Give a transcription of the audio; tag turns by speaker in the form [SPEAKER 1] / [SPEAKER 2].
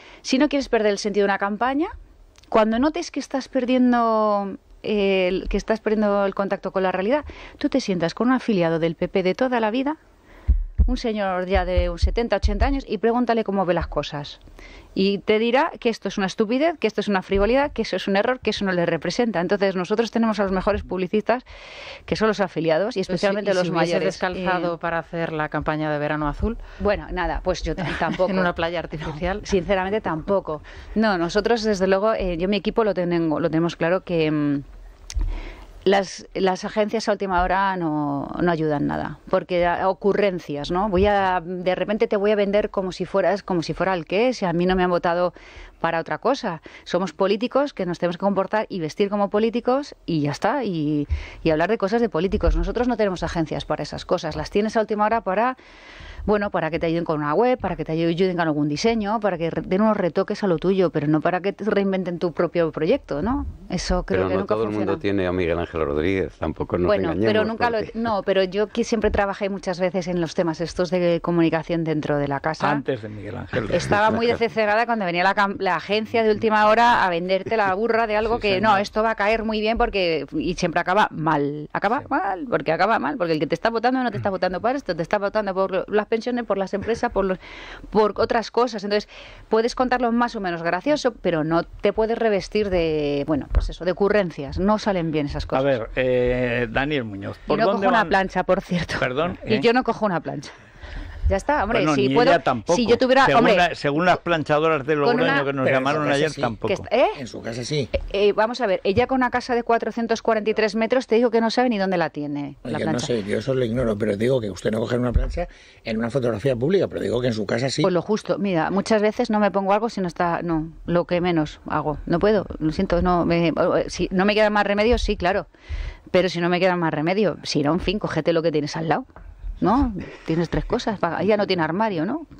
[SPEAKER 1] si no quieres perder el sentido de una campaña, cuando notes que estás perdiendo el, que estás perdiendo el contacto con la realidad, tú te sientas con un afiliado del PP de toda la vida un señor ya de un 70, 80 años y pregúntale cómo ve las cosas. Y te dirá que esto es una estupidez, que esto es una frivolidad, que eso es un error, que eso no le representa. Entonces nosotros tenemos a los mejores publicistas, que son los afiliados y especialmente
[SPEAKER 2] pues sí, y
[SPEAKER 1] los mayores.
[SPEAKER 2] descalzado
[SPEAKER 1] Eh,
[SPEAKER 2] para hacer la campaña de verano azul
[SPEAKER 1] bueno, nada, pues yo tampoco.
[SPEAKER 2] en una playa artificial.
[SPEAKER 1] Sinceramente tampoco. No, nosotros desde luego, eh, yo mi equipo lo tengo, lo tenemos claro que mm, las, las agencias a última hora no, no ayudan nada, porque ocurrencias, ¿no? Voy a de repente te voy a vender como si fueras como si fuera el que es, y a mí no me han votado para otra cosa. Somos políticos que nos tenemos que comportar y vestir como políticos y ya está, y, y hablar de cosas de políticos. Nosotros no tenemos agencias para esas cosas, las tienes a última hora para bueno, para que te ayuden con una web, para que te ayuden con algún diseño, para que den unos retoques a lo tuyo, pero no para que te reinventen tu propio proyecto, ¿no? Eso creo
[SPEAKER 3] Pero
[SPEAKER 1] que
[SPEAKER 3] no
[SPEAKER 1] nunca
[SPEAKER 3] todo el mundo tiene a Miguel Ángel Rodríguez, tampoco nos
[SPEAKER 1] bueno,
[SPEAKER 3] engañemos.
[SPEAKER 1] pero nunca lo
[SPEAKER 3] porque-
[SPEAKER 1] no, pero yo que siempre trabajé muchas veces en los temas estos de comunicación dentro de la casa.
[SPEAKER 4] Antes de Miguel Ángel. Rodríguez.
[SPEAKER 1] Estaba muy decepcionada cuando venía la, la agencia de última hora a venderte la burra de algo
[SPEAKER 4] Sí,
[SPEAKER 1] que
[SPEAKER 4] señor.
[SPEAKER 1] no, esto va a caer muy bien porque y siempre acaba mal. Acaba
[SPEAKER 4] Sí.
[SPEAKER 1] mal, porque acaba mal, porque el que te está votando no te está votando por esto, te está votando por las pensiones, por las empresas, por los por otras cosas. Entonces, puedes contarlo más o menos gracioso, pero no te puedes revestir de, bueno, pues eso, de ocurrencias. No salen bien esas
[SPEAKER 4] A
[SPEAKER 1] cosas.
[SPEAKER 4] ver, eh, Daniel Muñoz.
[SPEAKER 1] y
[SPEAKER 4] ¿por
[SPEAKER 1] no
[SPEAKER 4] dónde
[SPEAKER 1] cojo una plancha, por cierto.
[SPEAKER 4] Perdón,
[SPEAKER 1] Y
[SPEAKER 4] ¿eh?
[SPEAKER 1] yo no cojo una plancha. Ya está, hombre,
[SPEAKER 4] Bueno,
[SPEAKER 1] si
[SPEAKER 4] ni
[SPEAKER 1] puedo
[SPEAKER 4] ella tampoco.
[SPEAKER 1] si yo tuviera,
[SPEAKER 4] según,
[SPEAKER 1] hombre,
[SPEAKER 4] la- según las planchadoras de Logroño
[SPEAKER 1] una-
[SPEAKER 4] que nos
[SPEAKER 5] Pero
[SPEAKER 4] llamaron ayer,
[SPEAKER 5] sí,
[SPEAKER 4] tampoco.
[SPEAKER 1] está- ¿eh?
[SPEAKER 5] En su casa sí.
[SPEAKER 1] Eh, vamos a ver, ella con una casa de 443 metros te digo que no sabe ni dónde la tiene la
[SPEAKER 5] no sé, yo eso lo ignoro, pero digo que usted no coge una plancha en una fotografía pública, pero digo que en su casa sí.
[SPEAKER 1] Pues lo justo, mira, muchas veces no me pongo algo si no está, no, lo que menos hago, no puedo, lo siento, no me, si no me queda más remedio, sí, claro, pero si no me queda más remedio, si no, en fin, cógete lo que tienes al lado, ¿no? Tienes tres cosas, ella no tiene armario, ¿no?